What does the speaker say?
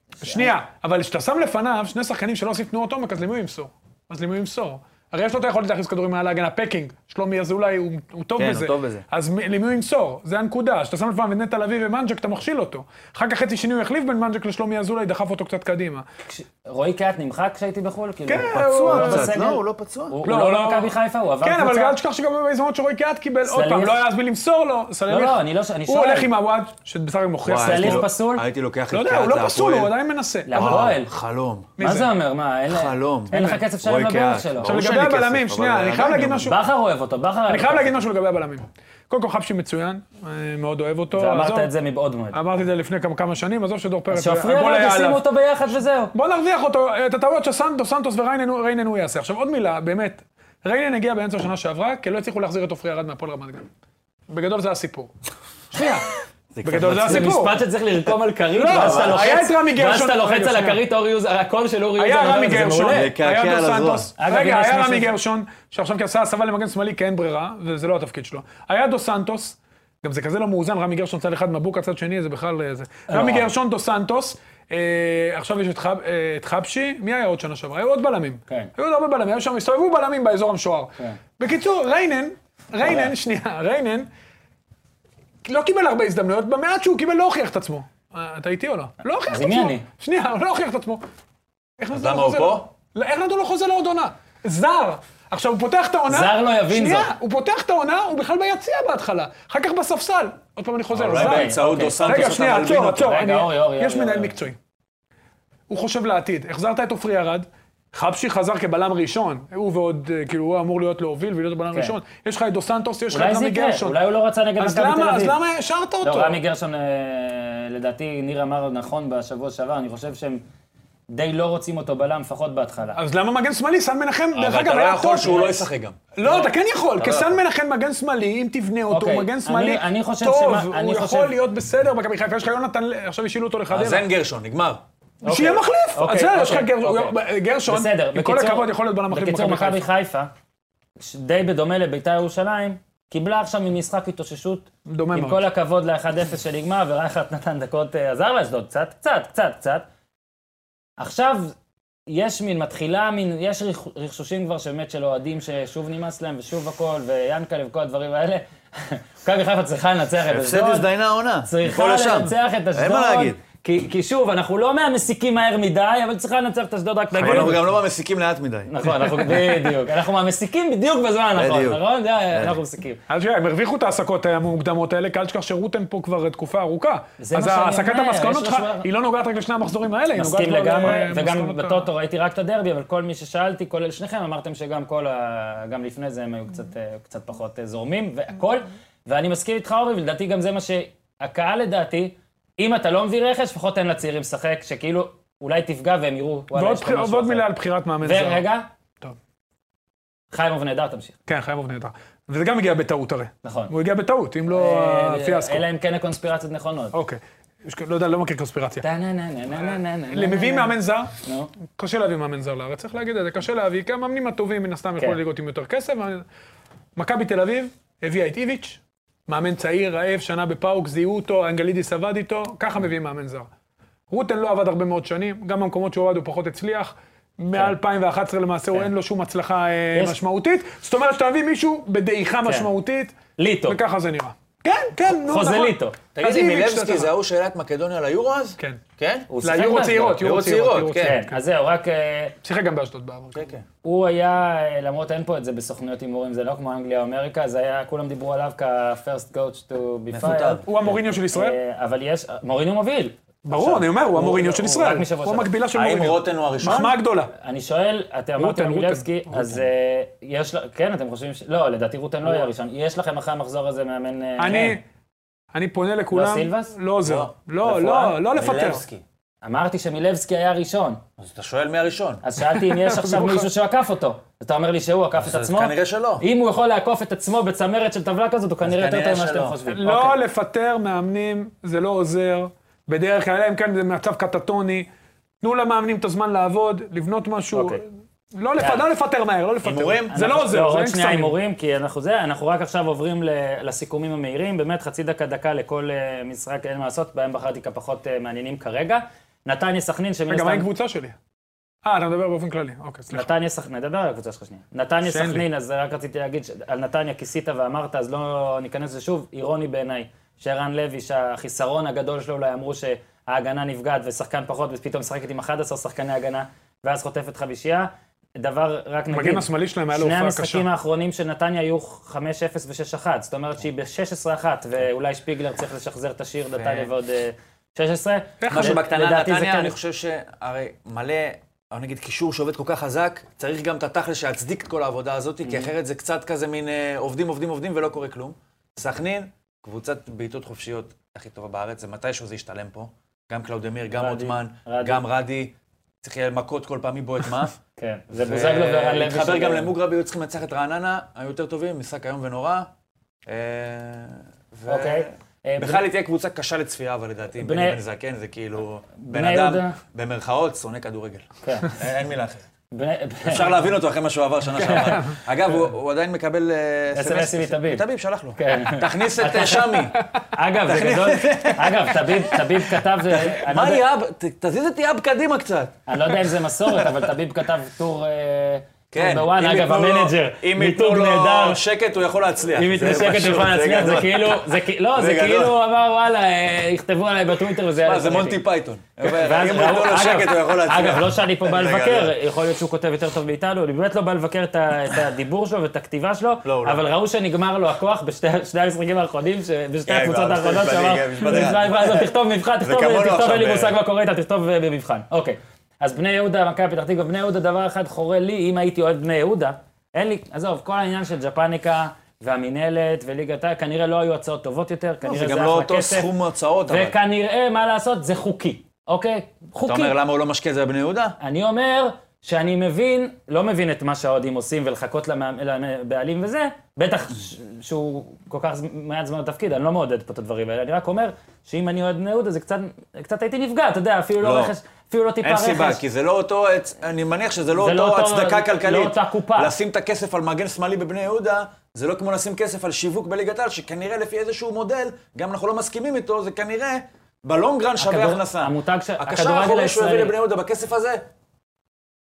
שנייה, אבל כשאתה שם לפניו שני שחקנים שלא עושים תנועות עומק, אז למי הוא ימסור? אז למי הוא ימסור? הרי יש לו את היכולת להכניס כדורים מעל ההגנה, פקינג, שלומי אזולאי, הוא, הוא טוב כן, הוא בזה. טוב בזה. אז מ- למי הוא ימסור? זה הנקודה, שאתה שם לפניו את נטע לביא ומנג'ק, אתה מכשיל אותו. אחר כך חצי שני הוא החליף בין מנג'ק לשלומי אזולאי, דחף אותו קצת קדימה. כש- רועי קאט נמחק כשהייתי בחו"ל? כאילו, כן, הוא הוא- פצוע קצת, בסגל? הוא לא פצוע. הוא לא, לא לא. במכבי חיפה, הוא עבר כן, אבל קבוצה. אל תשכח שגם בהזדמנות שרועי קהת קיבל, עוד סליח. פעם, לא היה אז מי למסור לו. סליח. לא, אני לא ש- אני הוא שואל. הולך עם הוואד, שבסך הכל מוכיח. אה, וואי, את סליח. עצמו. הליך פסול? הייתי לוקח את לא יודע, הוא לא קהת פסול, הוא להפועל. עדיין מנסה. להפועל. חלום. מי מה זה? זה אומר? מה, אין לה- חלום. אין לך כסף שלם רועי לברך קהת. שלו. ברור עכשיו לגבי שאין לי כסף, הבלמים, אבל שנייה, אני עדיין חייב אני להגיד אומר. משהו. בכר אוהב אותו, בכר אוהב אני חייב אותו. להגיד משהו לגבי הבלמים. קודם כל חפשי מצוין, אני מאוד אוהב אותו. ואמרת עזוב- את זה מבעוד מועד. אמרתי את זה לפני כמה כמה שנים, עזוב שדור פרץ, אה, שעפרי עליו ישימו אותו ביחד וזהו. בוא נרוויח אותו, את הטעויות שסנטו, סנטוס וריינן הוא- ריינן הוא יעשה. עכשיו עוד מילה, באמת, ריינן הגיע באמצע השנה שעברה, כי לא הצליחו להחזיר את עופרי ארד מהפועל רמת גן. בגדול זה הסיפור. שנייה, בגדול זה זה הסיפור. משפט שצריך לרקום על כרית, לא, ואז אתה אבל לוחץ, היה את רמי ואז גרשון- אתה לוחץ רגע, על שנייה. הכרית אורי יוז, הקול של אורי יוז, היה רמי גרשון, לקעקע היה על דו הזרוע. סנטוס, אגב, אם רגע, יש היה מישהו רמי ש- גרשון, שעכשיו כי עשה הסבה למגן שמאלי כי אין ברירה, וזה לא התפקיד שלו. היה דו סנטוס, גם זה כזה לא מאוזן, רמי גרשון צד אחד, מבוקה צד שני, זה בכלל אה, זה. רמי גרשון, דו סנטוס, אה, עכשיו יש את חב- אה, את חבשי, מי היה עוד שנה שעברה? היו עוד בלמים. כן. היו עוד הרבה בלמים, היו שם, הסתובבו בלמים באזור המשוער. בקיצור, ריינן, ריינן, שנייה, ריינן, לא קיבל הרבה הזדמנויות, במעט שהוא קיבל לא הוכיח את עצמו. אה, אתה איתי או לא? לא הוכיח את עם מי עצמו. אני? שנייה, הוא לא הוכיח את עצמו. איך נתנו למה לו הוא חוזה? פה? לא, איך נתנו לו חוזה לעוד עונה? זר. עכשיו, הוא פותח את העונה... זר לא יבין שנייה, זאת. הוא פותח את העונה, הוא בכלל ביציע בהתחלה. אחר כך בספסל. עוד פעם אני חוזר, אולי זר. באמצעות אוקיי. דו סנטוס רגע, אתה שנייה, מלבין עצור, אותו. עצור. רגע, אני- אורי, אורי, יש אורי, מנהל אורי. מקצועי. הוא חושב לעתיד. החזרת את עופרי ארד, חבשי חזר כבלם ראשון. הוא ועוד, אה, כאילו, הוא אמור להיות להוביל ולהיות בלם כן. ראשון. יש לך את דו סנטוס, יש לך אולי את זה רמי יקרה, גרשון. אולי הוא לא רצה נגד מכבי אז תל אביב. למה, אז למה השארת אותו? לא, רמי גרשון, אה, לדעתי, ניר אמר נכון בשבוע שעבר, אני חושב שהם די לא רוצים אותו בלם, לפחות בהתחלה. אז למה מגן שמאלי? סן מנחם, דרך אבל אגב, אתה לא היה יכול טוב. שהוא לא ישחק גם. לא, אתה כן יכול, כסן מנחם מגן שמאלי, אם תבנה אותו, אוקיי, הוא מגן אני- שמאלי אני חושב טוב, שמה- אני הוא חושב- יכול להיות בסדר במכבי חיפה, יש לך יונתן, ל- עכשיו השאילו אותו אז לחדרה. אין גרשון, נגמר. אוקיי. שיהיה מחליף, אוקיי, אז בסדר, יש לך אוקיי, גר- אוקיי. גרשון, בסדר, עם כל בקיצור- הכבוד יכול להיות בלם מחליף בקיצור, במכבי מכבי חיפה. חיפה, ש- די בדומה לביתר ירושלים, קיבלה עכשיו ממשחק התאוששות. דומה עם מאוד. כל הכבוד ל-1-0 שנגמר, ורייכרד נתן דקות, אה, עזר לאשדוד קצת, קצת, קצת, קצת. עכשיו, יש מין, מתחילה מין, יש רכ- רכשושים כבר שבאמת של אוהדים ששוב נמאס להם, ושוב הכל, ויאנקל'ה וכל הדברים האלה. מכבי חיפה צריכה לנצח את הפסד לא, אשדוד. הזדיינה העונה. צריכה מפה לשם. לנצח את אשדוד. אין מה להגיד. כי, כי שוב, אנחנו לא מהמסיקים מהר מדי, אבל צריכה לנצח את אשדוד רק אבל נגיד. אנחנו גם לא מסיקים לאט מדי. נכון, אנחנו בדיוק. אנחנו מהמסיקים בדיוק בזמן הנכון, בדיוק. נכון? זה אנחנו מסיקים. אז תראה, הם הרוויחו את ההעסקות המוקדמות האלה, כי אל תשכח שרוטן פה כבר תקופה ארוכה. זה אז מה שאני העסקת אומר, המסקנות יש שלך, משהו- היא לא נוגעת רק לשני המחזורים האלה, היא נוגעת מסכים כבר לגמרי, למסקנות וגם ה- בטוטו ראיתי רק את הדרבי, אבל כל מי ששאלתי, כולל שניכם, אמרתם שגם כל ה... גם לפני זה הם היו קצת, אה, קצת פחות אה, זורמים, והכול. ואני מסכים איתך, אורי, ולדעתי גם זה מה שהקהל, לדעתי, אם אתה לא מביא רכש, לפחות תן לצעירים לשחק, שכאילו אולי תפגע והם יראו, וואלה, ועוד יש פה בחיר- משהו ועוד אחר. מילה על בחירת מאמן זר. ורגע, טוב. חיימוב נהדר, תמשיך. כן, חיימוב נהדר. וזה גם הגיע בטעות הרי. נכון. הוא הגיע בטעות, אם לא אה, הפיאסקו. אלא אם כן הקונספירציות נכונות. אוקיי. יש כ- לא יודע, לא מכיר קונספירציה. טה-נה-נה-נה-נה-נה-נה-נה. מביאים מאמן זר, נו. קשה להביא מאמן זר לארץ, צריך להגיד את זה, קשה להביא, כי המאמנים הטובים מן הסתם כן. יכולים לראות עם יותר כסף. אבל- מכבי תל אביב הביאה את איביץ', מאמן צעיר, רעב, שנה בפאוק, זיהו אותו, אנגלידיס עבד איתו, ככה מביאים מאמן זר. רוטן לא עבד הרבה מאוד שנים, גם במקומות שהוא עבד הוא פחות הצליח. מ-2011 למעשה הוא אין לו שום הצלחה אה, כן. יש- כן. משמעותית. זאת אומרת שאתה מביא מישהו בדעיכה משמעותית, ליטו. וככה זה נראה. כן, כן, נו, נכון. חוזה ליטו. תגיד לי, אז אם מילבסקי השתתף- זה ההוא שהעלה את מקדוניה ליורו אז? כן. כן? הוא שיחק ליורו באשדוד. צעירות, יורו יורו צעירות, צעירות, יורו כן. צעירות. כן, אז זהו, רק... אה, שיחק גם באשדוד בעבר. כן, כן. הוא היה, אה, למרות אין פה את זה בסוכנויות הימורים, זה לא כמו אנגליה או אמריקה, זה היה, כולם דיברו עליו כ-first coach to be fired. הוא המוריניו של ישראל? אה, אבל יש, מוריניו מוביל. ברור, אני אומר, הוא המוריניו של הוא לא, רק ישראל. משבוע הוא שעבר. המקבילה של האם מוריניו. רוטן הוא הראשון? מחמאה גדולה. אני שואל, אתם אמרתם רוטן, על רוטן. מילבסקי, אז אה, יש, ל- כן, אתם חושבים ש... לא, לדעתי רוטן לא יהיה הראשון. יש לכם אחרי המחזור הזה מאמן... אה, אני... אני פונה לכולם, לא סילבס? לא עוזר. לא. לא, אה? לא, לא לפטר. מילבסקי. אמרתי שמילבסקי היה הראשון, אז אתה שואל מי הראשון. אז שאלתי אם יש עכשיו בדיוק. מישהו שעקף אותו. אז אתה אומר לי שהוא עקף את אז עצמו? כנראה שלא. אם הוא יכול לעקוף את עצמו בצמרת של טבלה כזאת, הוא כנראה יותר כנראה טוב ממה שאתם שלא. חושבים. לא אוקיי. לפטר מאמנים, זה לא עוזר. בדרך כלל, אלא אם כן זה מצב קטטוני. תנו למאמנים את הזמן לעבוד, לבנות משהו. אוקיי. לא לפ- לא לפטר מהר, לא לפטר. הימורים? זה לא אנחנו- עוזר, זה אין עוד שנייה קסמים. הימורים, כי אנחנו זה, אנחנו רק עכשיו עוברים ל- לסיכומים המהירים, באמת חצי דקה דקה לכל אה, משחק, אין מה לעשות, בהם בחרתי כפחות אה, מעניינים כרגע. נתניה סכנין, שמן רגע, מה עם הסתם... קבוצה שלי? אה, אתה מדבר באופן כללי. אוקיי, סליחה. נתניה סכנין, נדבר על הקבוצה שלך שנייה. נתניה שאין לי. סכנין, אז רק רציתי להגיד, ש- על נתניה כיסית ואמרת, אז לא ניכנס לזה שוב, אירוני בעיניי, שערן לוי, שהחיסרון הגדול שלו, אולי אמרו שההגנה נפגעת ושחקן פחות, ופתאום משחקת עם 11 שחקני הגנה, ואז חוטפת חמישייה. דבר, רק נגיד... מגן השמאלי שלהם היה לו שני הופעה המשחקים קשה. האחרונים של נתניה היו 5-0 ו-6-1, זאת אומרת שהיא ב-16-1, ואולי שפיגלר צריך לשחזר את השיר נתניה ועוד אה, 16. משהו ל- בקטנה, לדעתי זה נתניה, כן- אני חושב שהרי מלא, או נגיד קישור שעובד כל כך חזק, צריך גם את התכל'ס שיצדיק את כל העבודה הזאת, כי Mm-hmm. אחרת זה קצת כזה מין אה, עובדים, עובדים, עובדים ולא קורה כלום. סכנין, קבוצת בעיטות חופשיות הכי טובה בארץ, זה מתישהו זה ישתלם פה. גם קלאודמיר, גם רדי, עותמן, רדי. גם רדי. צריך יהיה מכות כל פעם מבועט מאף. כן, זה בוזגלו ורן לוי. כן. התחבר שלהם. אה, גם למוגרבי, היו צריכים לנצח את רעננה, היו יותר טובים, משחק איום ונורא. אה, ו- אוקיי. אה, בכלל היא תהיה קבוצה קשה לצפייה, אבל לדעתי, עם בני- בני בן זקן זה כאילו, בן בני אדם, יהודה. במרכאות, שונא כדורגל. כן. אין אין מילה אחרת. בני- בני- אפשר להבין אותו אחרי מה שהוא עבר שנה כן. שעברה. אגב, הוא- הוא עדיין מקבל... אה, SMS SMS. מתביב. מתביב, שלח לו. כן. תכניס את אה, שמי. אגב, זה גדול. אגב, תביב- תביב כתב... אה, אני לא מה יודע- יאב? ת- תזיז את יאב קדימה קצת. אני לא יודע אם זה מסורת, אבל תביב כתב טור... אה, כן. טור בוואן, אם אגב, ייתנו לו- המנג'ר, אם מיתוג ייתנו נהדר, לו שקט, הוא יכול להצליח. אם זה מתנשקת פשוט, בפן זה עצמי, זה גדול. כאילו, זה כאילו, לא, זה גדול. כאילו אמר וואלה, אה, יכתבו עליי בטוויטר וזה מה, יעלה. זה ברייטינג". מונטי פייתון. אם כן. ואז הוא ראו- ייתנו לו שקט, הוא יכול להצליח. אגב, לא שאני פה בא זה לבקר, גדול. יכול להיות שהוא כותב יותר טוב מאיתנו, אני באמת לא בא לבקר את ה- את הדיבור שלו ואת הכתיבה שלו, לא, הוא לא. אבל ראו שנגמר לו הכוח בשתי שני המשחקים האחרונים, ש- בשתי כן, הקבוצות כבר, האחרונות, משפט שאמר, אחד, כן, משפט "תשמע, אחד." מה זה, תכתוב מבחן, תכתוב, כמונו תכתוב, עכשיו, אין לי אה, מושג מה קורה איתה, תכתוב אה, במבחן. אוקיי. אז בני יהודה, מכבי פתח תקווה, בני יהודה, דבר אחד חורה לי, אם הייתי אוהד בני יהודה, אין לי, עזוב, כל העניין של ג'פניקה והמינהלת וליגת העל, כנראה לא היו הצעות טובות יותר, כנראה זה אחלה זה כסף. גם לא אותו סכום הוצאות, אבל. אתה וכנראה, מה לעשות, זה חוקי, אוקיי? חוקי. אומר, למה הוא לא משקיע את זה בבני יהודה? אני אומר שאני מבין, לא מבין את מה שהאוהדים עושים ולחכות למאמ- לבעלים וזה, בטח ש- שהוא כל כך ז- מעט זמן בתפקיד, אני לא מעודד פה את הדברים האלה, אני רק אומר שאם אני אוהד בני יהודה, זה קצת, קצת הייתי נפגע, אתה יודע, אפילו לא לא. רכש, אפילו לא טיפה אין רכש. סיבה, כי זה לא אותו, הצ- אני מניח שזה לא זה לא אותו אותו- הצדקה לא כלכלית. אותה קופה. לשים את הכסף על מגן שמאלי בבני יהודה, זה לא כמו לשים כסף על שיווק בליגת העל, שכנראה לפי איזשהו מודל, גם אנחנו לא מסכימים איתו, זה כנראה בלונגרן שווה הכדור- הכנסה. המותג של- הקשר הכדורגל האחורי שהוא הביא הישראלי. לבני יהודה בכסף הזה,